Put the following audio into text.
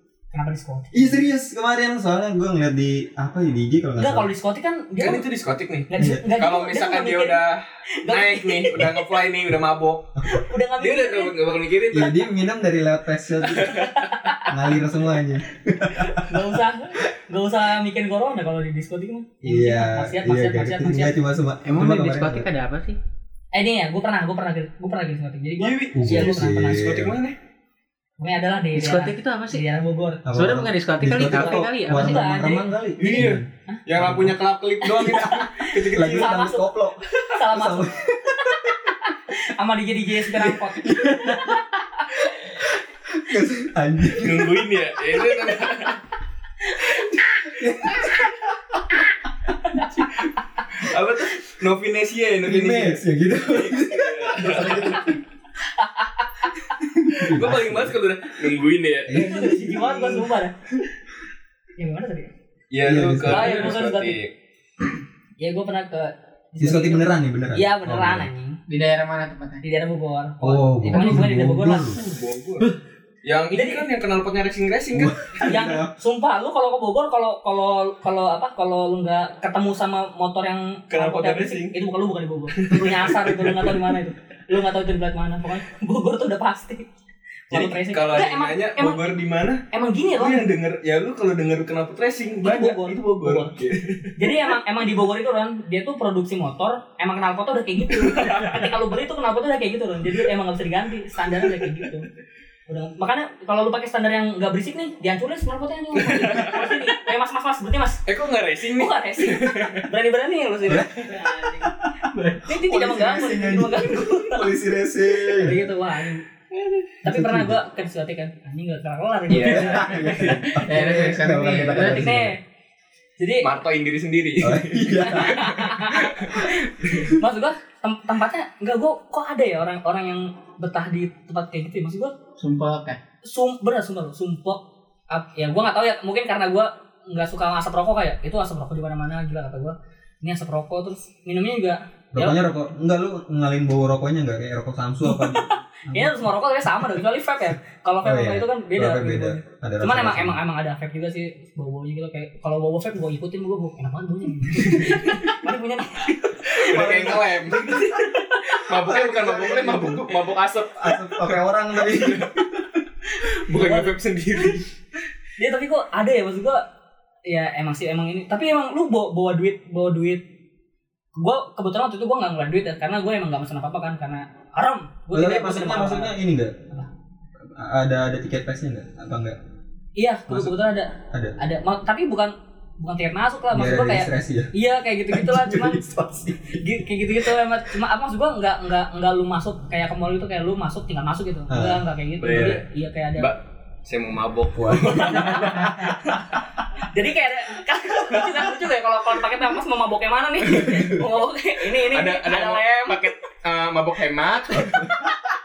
kenapa diskotik Iya serius kemarin soalnya gue ngeliat di apa ya, di IG kalau nggak Enggak kalau salah. diskotik kan dia Kan itu diskotik nih. nggak Iya. dis- nggak Kalau gitu, misalkan nggak dia mikirin- udah nggak- naik nih, udah ngefly nih, udah mabok, udah nggak dia udah mikirin. gak bakal mikirin tuh. Iya dia minum dari lewat face shield gitu. ngalir semuanya. nggak usah nggak usah mikirin corona kalau di diskotik mah Iya. maksiat maksiat Iya kayak maksiat gitu. maksiat Nggak, cuma semua. Emang cuma di kemarin diskotik ada. ada apa sih? eh ini ya gue pernah gue pernah gue pernah di diskotik jadi gue Iya, Wi. Uh, Iya, gua sih. pernah pernah diskotik mana? ini adalah di Diskotik itu apa daerah, di sih? daerah Bogor Apa- Sebenarnya bukan diskotik kali, diskotik kafe kok. kali. ya? Apa Warung sih? Bukan. Enggak, remang kali. Iya. Yang Hah? lampunya kelap-kelip doang itu. Lagi Kecil-kecil. Salah sama masuk. koplo. salah masuk sama di jadi JS angkot Anjir. Nungguin ya. Ya, Itu kan apa tuh Novinesia ya Novinesia Limes ya gitu. gue Iya. paling males kalau udah nungguin ya Iya, jijik banget gue sumpah dah ya gimana tadi ya Iya, lu ke diskotik. Ah, iya, bukan diskotik. ya gue pernah ke Diskotik beneran Oh, iya. nih beneran. iya beneran anjing Di daerah mana tempatnya? di daerah Bogor Oh, Di mana juga di daerah Bogor lah Buang gua. yang ini kan yang kenal potnya racing racing kan yang sumpah lu kalau ke Bogor kalau kalau kalau apa kalau lu nggak ketemu sama motor yang Kenapa yang nggak racing? itu bukan lu bukan di Bogor lu nyasar itu lu nggak tahu di mana itu lu nggak tahu itu di belakang mana pokoknya Bogor tuh udah pasti jadi Kalau racing. kalau ada Nggak, yang emang- nanya emang- Bogor di mana emang gini lu loh yang denger ya lu kalau denger kenal pot racing banyak Bogor. itu Bogor jadi emang emang di Bogor itu Ron dia tuh produksi motor emang kenal foto udah kayak gitu ketika lu beli tuh kenal foto udah kayak gitu Ron jadi emang nggak bisa diganti standarnya udah kayak gitu udah makanya kalau lu pakai standar yang nggak berisik nih dihancurin kenal fotonya nih Pasti nih. kayak mas mas mas berarti mas eh kok nggak racing nih Bukan racing. Berani-berani ya lu sih. Ini dia tidak mengganggu, Polisi racing tidak aja. mengganggu. Polisi racing. Jadi gitu wah. anjing. Tapi pernah gua ke diskotik kan. Anjing enggak kelar-kelar ini. Iya. Daerah dari sana Kenapa nih. kita Berarti kata- Nih. Jadi martoin diri sendiri Oh, iya. maksud gua tem- tempatnya enggak gua kok ada ya orang-orang yang betah di tempat kayak gitu ya. Maksud gua Sumpah kan. sum bener sumpah lu sumpok. Ap- Ya gua enggak tahu ya, mungkin karena gua enggak suka asap rokok kayak itu asap rokok di mana-mana gila kata gua. Ini asap rokok terus minumnya juga Rokoknya rokok enggak lu ngalin bau rokoknya enggak kayak rokok Samsu apa? Kayaknya semua ya, rokok kayaknya sama dong, kecuali vape ya. Kalau vape Oh, iya. itu kan beda. Rokoknya beda. Ada Cuman rasa-rasa. emang emang emang ada vape juga sih bau-baunya gitu kayak kalau bau vape gua ikutin gua gua enak banget baunya. Mana punya nih? udah kayak ngelem mabuknya bukan mabuk lem mabuk mabuk asap Asap pakai orang tapi bukan Iya. vape sendiri Ya tapi kok ada ya maksud gua ya emang sih emang ini tapi emang lu bawa, bawa duit bawa duit gua kebetulan waktu itu gua nggak ngeluarin duit ya karena gua emang nggak mesen apa apa kan karena haram gua Tapi mesen maksudnya apa-apa. kan. maksudnya ini enggak? Apa? Ada ada tiket pesnya enggak? Apa enggak? iya gua Maksud- kebetulan ada Ada. ada Ma- tapi bukan bukan tiket masuk lah maksud biar gua kayak registrasi ya iya kayak gitu gitulah cuman Registrasi. Gi- kayak gitu-gitu emang cuma apa maksud gua nggak nggak nggak lu masuk kayak ke mall itu kayak lu masuk tinggal masuk gitu Ah. enggak enggak kayak gitu Iya. jadi iya kayak ada Mbak, saya mau mabok. Wah, jadi kayak ada kan lucu kan lucu ya kalau kalau pakai tamas mau mabok yang mana nih mau mabok yang- ini ini Ada ada, lem paket eh, mabok hemat,